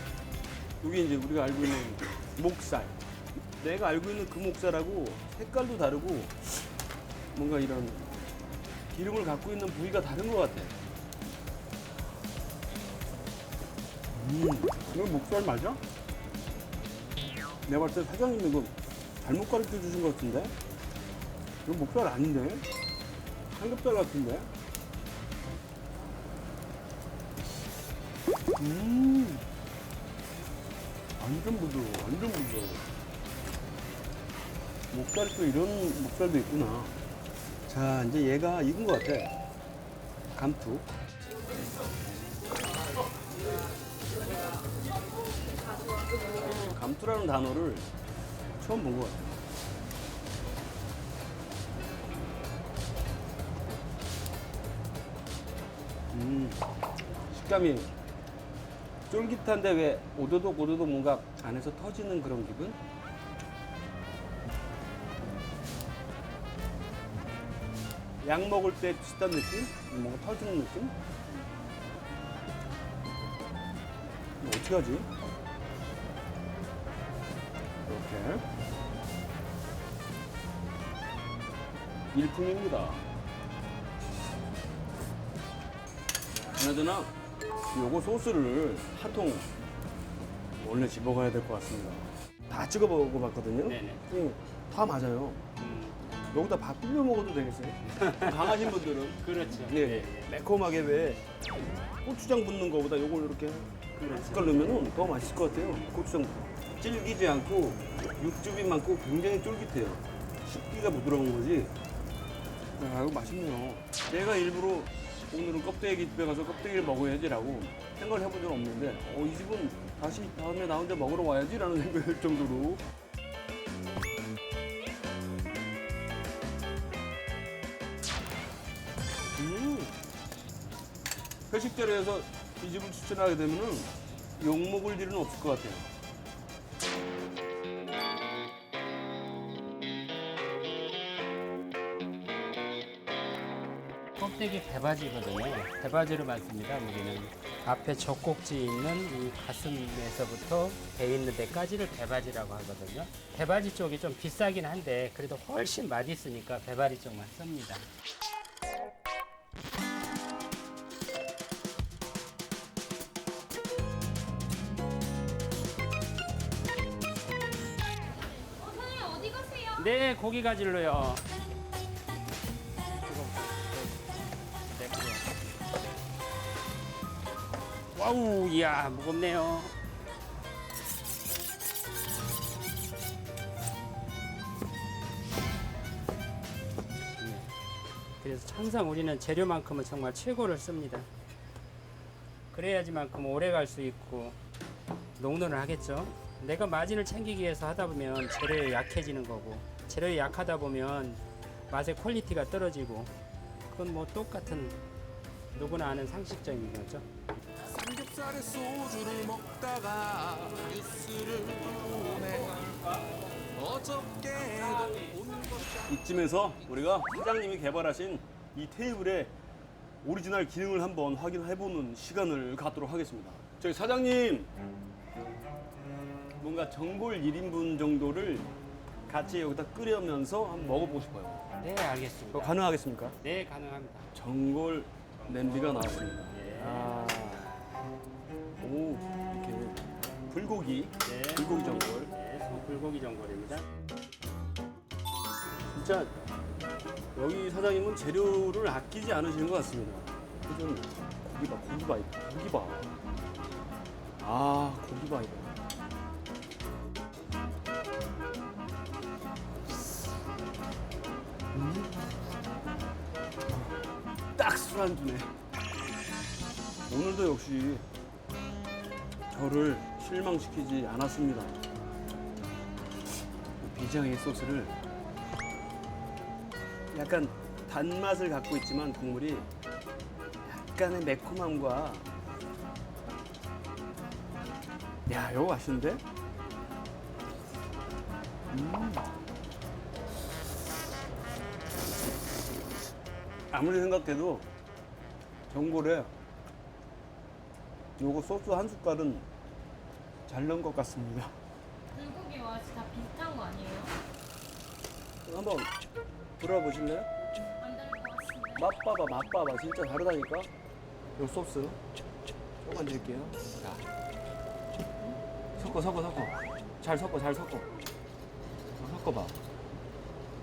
이게 이제 우리가 알고 있는 목살. 내가 알고 있는 그 목살하고 색깔도 다르고, 뭔가 이런 기름을 갖고 있는 부위가 다른 것 같아. 음, 이거 목살 맞아? 내가 봤을 때 사장님 이거 잘못 가르쳐 주신 것 같은데? 이거 목살 아닌데? 삼겹살 같은데? 음, 완전 부드러워, 완전 부드러워. 목살이 또 이런 목살도 있구나. 자, 이제 얘가 익은 것 같아. 감투. 감투라는 단어를 처음 본 것 같아요. 음, 식감이 쫄깃한데 왜 오도독 오도독 뭔가 안에서 터지는 그런 기분? 약 먹을 때 비슷한 느낌? 뭔가 터지는 느낌? 어떻게 하지? 이렇게 일품입니다. 그나저나 요거 소스를 한 통 원래 집어가야 될 것 같습니다. 다 찍어 먹어봤거든요. 네네. 음, 다 맞아요. 음, 여기다 밥 비벼 먹어도 되겠어요. 강하신 분들은 그렇죠. 네, 매콤하게 왜 고추장 붓는 거보다 요걸 이렇게 그렇죠. 숟갈 넣으면 더 맛있을 것 같아요. 고추장 질기지 않고 육즙이 많고 굉장히 쫄깃해요. 식기가 부드러운 거지. 야, 이거 맛있네요. 내가 일부러 오늘은 껍데기 집에 가서 껍데기를 먹어야지라고 생각을 해본 적은 없는데 어, 이 집은 다시 다음에 나 혼자 먹으러 와야지라는 생각이 들 정도로 음. 회식 자리에서 이 집을 추천하게 되면은 욕 먹을 일은 없을 것 같아요. 껍데기 배바지거든요. 배바지로 많습니다. 여기는 앞에 젖꼭지 있는 이 가슴에서부터 배 있는 데까지를 배바지라고 하거든요. 배바지 쪽이 좀 비싸긴 한데 그래도 훨씬 맛있으니까 배바지 쪽만 씁니다. 네, 고기 가질로요. 와우, 이야, 무겁네요. 네. 그래서 항상 우리는 재료만큼은 정말 최고를 씁니다. 그래야지만큼 오래 갈 수 있고 농론을 하겠죠. 내가 마진을 챙기기 위해서 하다 보면 재료에 약해지는 거고 재료에 약하다 보면 맛의 퀄리티가 떨어지고 그건 뭐 똑같은 누구나 아는 상식적인 거죠. 삼겹살에 소주를 먹다가 뉴스를 보네 어저께도 이쯤에서 우리가 사장님이 개발하신 이 테이블의 오리지널 기능을 한번 확인해보는 시간을 갖도록 하겠습니다. 저희 사장님, 뭔가 전골 1인분 정도를 같이 여기다 끓여면서 한번 먹어보고 싶어요. 네, 그거 알겠습니다. 가능하겠습니까? 네, 가능합니다. 전골 냄비가 나왔습니다. 아, 오, 이렇게 불고기, 네. 불고기 전골. 네, 소 불고기 전골입니다. 진짜 여기 사장님은 재료를 아끼지 않으시는 것 같습니다. 좀 고기 봐, 고기 봐. 고기 봐. 아, 고기 봐, 이거. 딱 술안주네. 오늘도 역시 저를 실망시키지 않았습니다. 비장의 소스를 약간 단맛을 갖고 있지만 국물이 약간의 매콤함과 야 이거 맛있는데? 음. 아무리 생각해도 전골에 요거 소스 한 숟갈은 잘 넣은 것 같습니다. 불고기 맛이 다 비슷한 거 아니에요? 한번 들어보실래요? 안 다를 것 같습니다. 맛봐봐 맛봐봐 진짜 다르다니까 요 소스 조금만 드릴게요 자 섞어 섞어 섞어 잘 섞어 잘 섞어 어, 섞어봐?